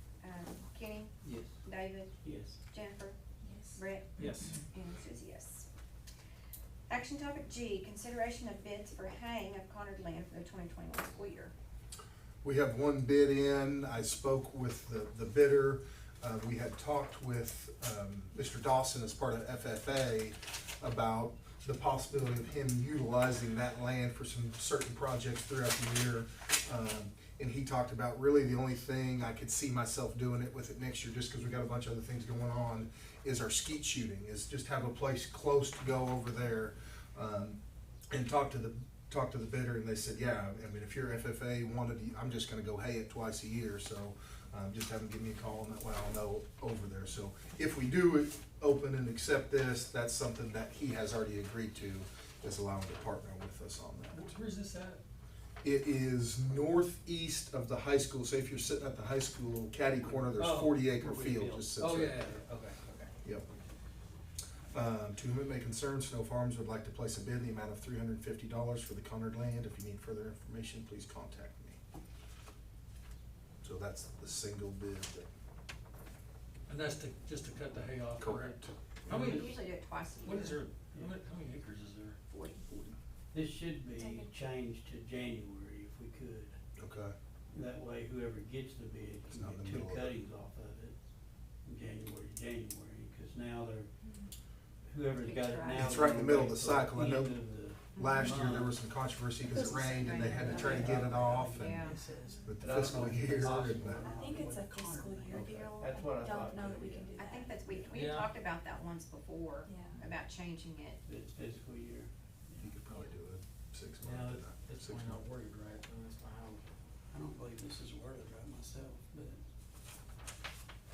Um, Kenny, Yes. David, Yes. Jennifer, Yes. Brett, Yes. and Susie, yes. Action topic G, consideration of bids for haying of Conard land for the twenty twenty-one school year. We have one bid in. I spoke with the, the bidder. Uh, we had talked with, um, Mr. Dawson as part of FFA about the possibility of him utilizing that land for some certain projects throughout the year. Um, and he talked about really the only thing I could see myself doing it with it next year, just because we got a bunch of other things going on, is our skeet shooting, is just have a place close to go over there. Um, and talked to the talked to the bidder and they said, yeah, I mean, if your FFA wanted, to- I'm just gonna go hay it twice a year, so um, just have them give me a call and that way I'll know over there. So if we do it, open and accept this, that's something that he has already agreed to, is allowing to partner with us on that. Where's this at? It is northeast of the high school, so if you're sitting at the high school caddy corner, there's Oh, forty acre forty field field. just sits Oh, right yeah, yeah, there. yeah. okay, okay. Yep. Um, to whom it may concern, Snow Farms would like to place a bid in the amount of three hundred and fifty dollars for the Conard land. If you need further information, please contact me. So that's the single bid that. And that's to, just to cut the hay off. How We many, usually do it twice a year. what is there, how many- how many acres is there? Forty. This should be Second. changed to January if we could. Okay. That way whoever gets the bid It's can not in get the two middle of it. cuttings off of it from January to January, cause now they're, whoever's got it Mm-hmm. It's now. right. It's right in the middle of they're the gonna wait cycle. I till know the end of the- Last year, there was some controversy because it rained and they had to try to get it off and Yeah. with the But I don't know if fiscal it's year and possible the. or not. I think it's a fiscal year Okay. deal. That's what I thought, Don't know that too, yeah. we can do I that. think that's, we, we Yeah. talked about that once before, Yeah. about changing it. It's fiscal year. You could probably do a six Yeah, month. that's six why I'm month. not worried, right? I mean, That's my house. I don't believe this is worded right myself, but